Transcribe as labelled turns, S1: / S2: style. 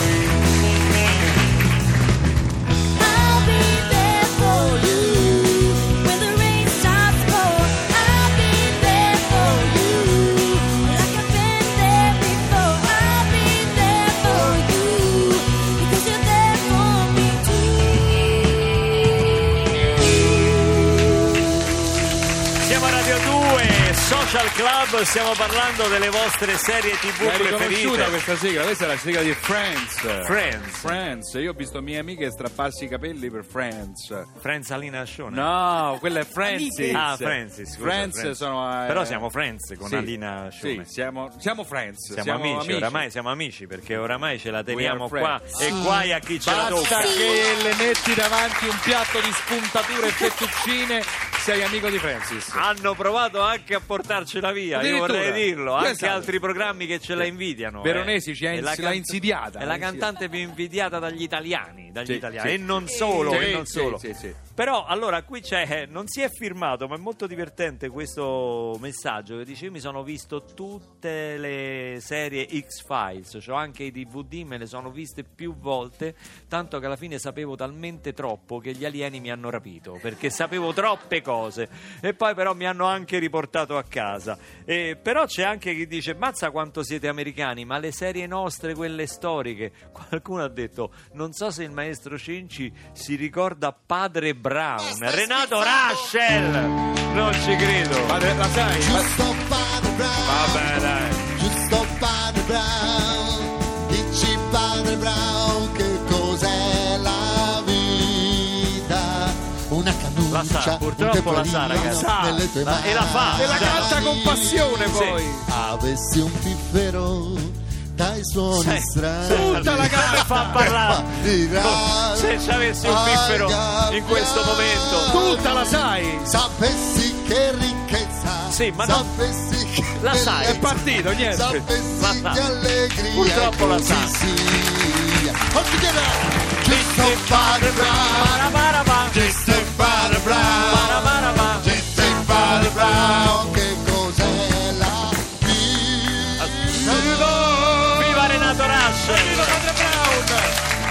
S1: I'll be there for you when the rain stops pouring. I'll be there for you like I've been there before. I'll be there for you because you're there for me too.
S2: Siamo a Radio 2 Social Club, stiamo parlando delle vostre serie tv
S3: L'hai riconosciuta
S2: preferite.
S3: questa sigla? Questa è la sigla di Friends.
S2: Friends.
S3: Friends. Io ho visto mie amiche strapparsi i capelli per Friends.
S2: Franz Salina Ascione.
S3: No, quella è Francis.
S2: Ah, Francis, scusa,
S3: Friends
S2: Francis.
S3: sono. eh,
S2: Però siamo Friends con
S3: sì,
S2: Alina Ascione.
S3: Sì, siamo, siamo Friends.
S2: Siamo, amici, oramai siamo amici perché oramai ce la teniamo
S3: are
S2: qua
S3: friends.
S2: e guai a chi ce la tocca.
S3: Basta che le metti davanti un piatto di spuntature e fettuccine, sei amico di Francis.
S2: Hanno provato anche a portarcela via, io
S3: Addirittura.
S2: vorrei dirlo, anche
S3: Esatto.
S2: altri programmi che ce la invidiano. eh.
S3: Veronesi ci ha
S2: È la
S3: ins- l'ha insidiata,
S2: È
S3: l'ha
S2: la
S3: insidiata.
S2: cantante più invidiata dagli italiani, dagli
S3: Sì,
S2: italiani.
S3: sì.
S2: e non solo,
S3: Sì,
S2: e non
S3: sì,
S2: solo.
S3: sì, sì.
S2: Però allora qui c'è, eh, non si è firmato, ma è molto divertente questo messaggio che dice io mi sono visto tutte le serie X-Files, cioè anche i DVD me le sono viste più volte, tanto che alla fine sapevo talmente troppo che gli alieni mi hanno rapito, perché sapevo troppe cose e poi però mi hanno anche riportato a casa. E, però c'è anche chi dice mazza quanto siete americani, ma le serie nostre, quelle storiche, qualcuno ha detto non so se il maestro Cinci si ricorda Padre Brown, Renato Raschel, non ci credo.
S3: Ma te- la sai? Ma-
S4: Giusto padre Brown,
S3: Vabbè, dai.
S4: giusto padre Brown, dici padre Brown che cos'è la vita? Una
S2: La
S4: cannuccia,
S2: sa,
S4: un
S2: purtroppo la sa
S4: tepolino
S2: ragazzi.
S4: nelle tue
S2: La- e la fa.
S4: mani.
S3: E la canta con passione
S2: Sì.
S3: poi.
S4: Avessi un piffero dai suoni
S2: Sì.
S4: strani.
S2: Cioè, Tutta la gamba fa parlare.
S4: Partirà
S2: Se ci avessi un
S4: al
S2: piffero in questo
S4: gabbiano.
S2: momento.
S3: Tutta la sai.
S4: Sapessi che ricchezza,
S2: Sì, ma non-
S4: sapessi che
S2: La sai.
S3: È partito, niente.
S2: La
S4: Sapessi
S2: sa.
S4: che allegria
S2: Purtroppo la sa.
S4: così sia. Oggi chiede, Giusto padre Brown
S2: Parabaraba,
S4: Giusto padre Brown
S2: parabaraba.
S4: Giusto padre Brown Che cos'è la vita
S2: Viva Renato Raschel! Viva Padre Brown!